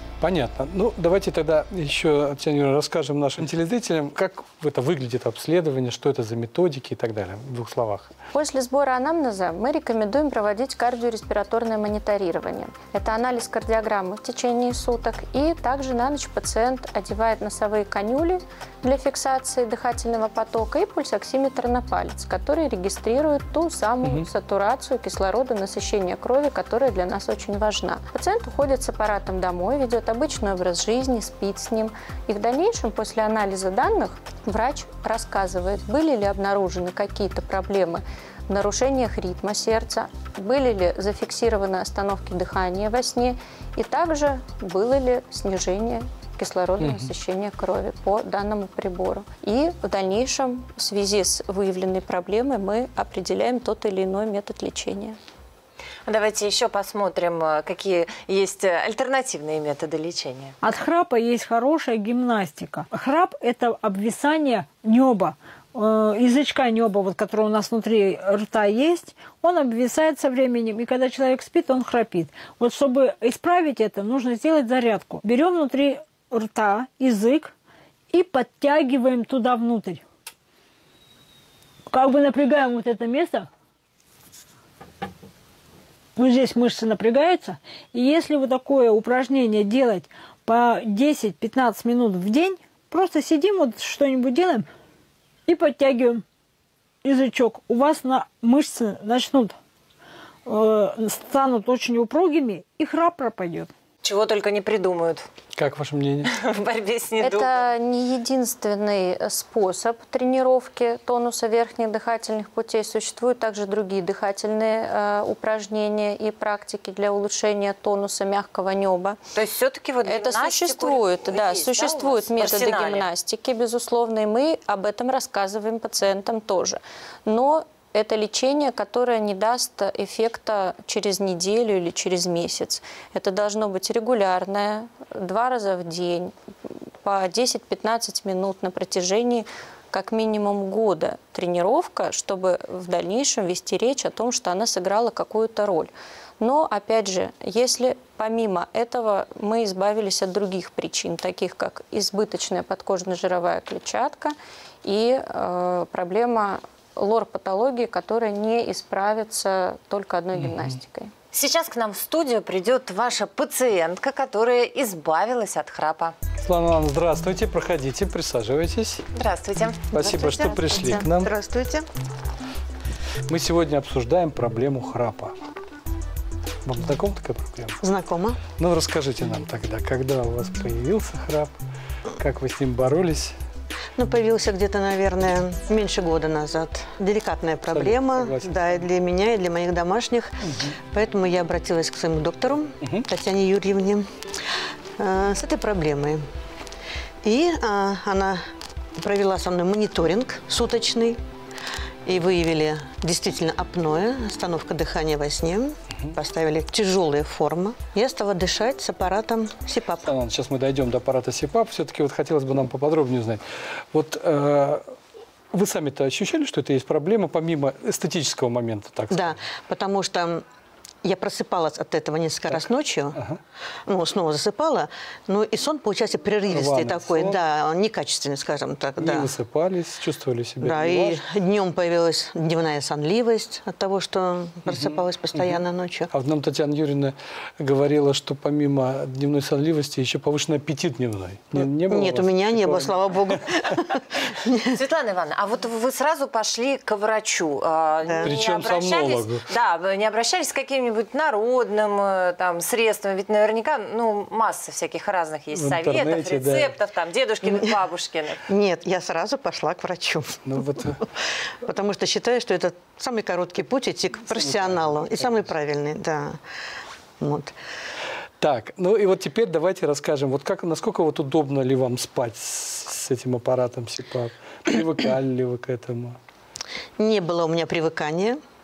Понятно. Ну, давайте тогда еще, Татьяна расскажем нашим телезрителям, как это выглядит обследование, что это за методики и так далее, в двух словах. После сбора анамнеза мы рекомендуем проводить кардиореспираторное мониторирование. Это анализ кардиограммы в течение суток, и также на ночь пациент одевает носовые конюли для фиксации дыхательного потока и пульсоксиметр на палец, который регистрирует ту самую угу. сатурацию кислорода, насыщение крови, которая для нас очень важна. Пациент уходит с аппаратом домой, ведет обычный образ жизни, спит с ним. И в дальнейшем, после анализа данных, врач рассказывает, были ли обнаружены какие-то проблемы в нарушениях ритма сердца, были ли зафиксированы остановки дыхания во сне, и также было ли снижение кислородное насыщение крови по данному прибору. И в дальнейшем в связи с выявленной проблемой мы определяем тот или иной метод лечения. Давайте еще посмотрим, э, какие есть э, альтернативные методы лечения. От храпа есть хорошая гимнастика. Храп – это обвисание неба э, язычка неба, вот, который у нас внутри рта есть, он обвисает со временем, и когда человек спит, он храпит. Вот чтобы исправить это, нужно сделать зарядку. Берем внутри рта язык и подтягиваем туда внутрь. Как бы напрягаем вот это место, вот здесь мышцы напрягаются. И если вот такое упражнение делать по 10-15 минут в день, просто сидим, вот что-нибудь делаем и подтягиваем язычок. У вас на мышцы начнут, э, станут очень упругими, и храп пропадет. Чего только не придумают. Как ваше мнение? В борьбе с недугом. Это не единственный способ тренировки тонуса верхних дыхательных путей. Существуют также другие дыхательные э, упражнения и практики для улучшения тонуса мягкого неба. То есть все-таки вот Это существует, да, есть, существуют да, методы гимнастики, безусловно, и мы об этом рассказываем пациентам тоже. Но это лечение, которое не даст эффекта через неделю или через месяц. Это должно быть регулярное, два раза в день, по 10-15 минут на протяжении как минимум года тренировка, чтобы в дальнейшем вести речь о том, что она сыграла какую-то роль. Но, опять же, если помимо этого мы избавились от других причин, таких как избыточная подкожно-жировая клетчатка и э, проблема лор-патологии, которая не исправится только одной гимнастикой. Сейчас к нам в студию придет ваша пациентка, которая избавилась от храпа. Светлана Ивановна, здравствуйте, проходите, присаживайтесь. Здравствуйте. Спасибо, Здравствуйте. что пришли к нам. Здравствуйте. Мы сегодня обсуждаем проблему храпа. Вам знакома такая проблема? Знакома. Ну, расскажите нам тогда, когда у вас появился храп, как вы с ним боролись? Ну, появился где-то, наверное, меньше года назад. Деликатная проблема, согласен. да, и для меня, и для моих домашних. Поэтому я обратилась к своему доктору, Татьяне Юрьевне, э, с этой проблемой. И э, она провела со мной мониторинг суточный, и выявили действительно апноэ, остановка дыхания во сне. Поставили тяжелые формы. Я стала дышать с аппаратом СИПАП. Сейчас мы дойдем до аппарата СИПАП. Все-таки вот хотелось бы нам поподробнее узнать. Вот э, вы сами-то ощущали, что это есть проблема, помимо эстетического момента, так Да, потому что я просыпалась от этого несколько раз ночью, ну, снова засыпала, ну, и сон получается прерывистый Рваный такой, сон. да, некачественный, скажем так, Не да. высыпались, чувствовали себя Да, неважно. и днем появилась дневная сонливость от того, что просыпалась постоянно ночью. А вот нам Татьяна Юрьевна говорила, что помимо дневной сонливости еще повышенный аппетит дневной. Не, не было Нет, вас у меня не было, слава богу. Светлана Ивановна, а вот вы сразу пошли к врачу. а, не Причем обращались- сомнологу. Да, не обращались с каким-нибудь народным э, там, средством? Ведь наверняка ну, масса всяких разных есть В советов, интернете, да. рецептов, там, дедушкиных, бабушкиных. Нет, я сразу пошла к врачу. Ну, вот, Потому что считаю, что это самый короткий путь идти к профессионалу. И самый правильный, да. Вот. Так, ну и вот теперь давайте расскажем, вот как, насколько вот удобно ли вам спать с, с этим аппаратом СИПАП? Привыкали ли вы к этому? Не было у меня привыкания.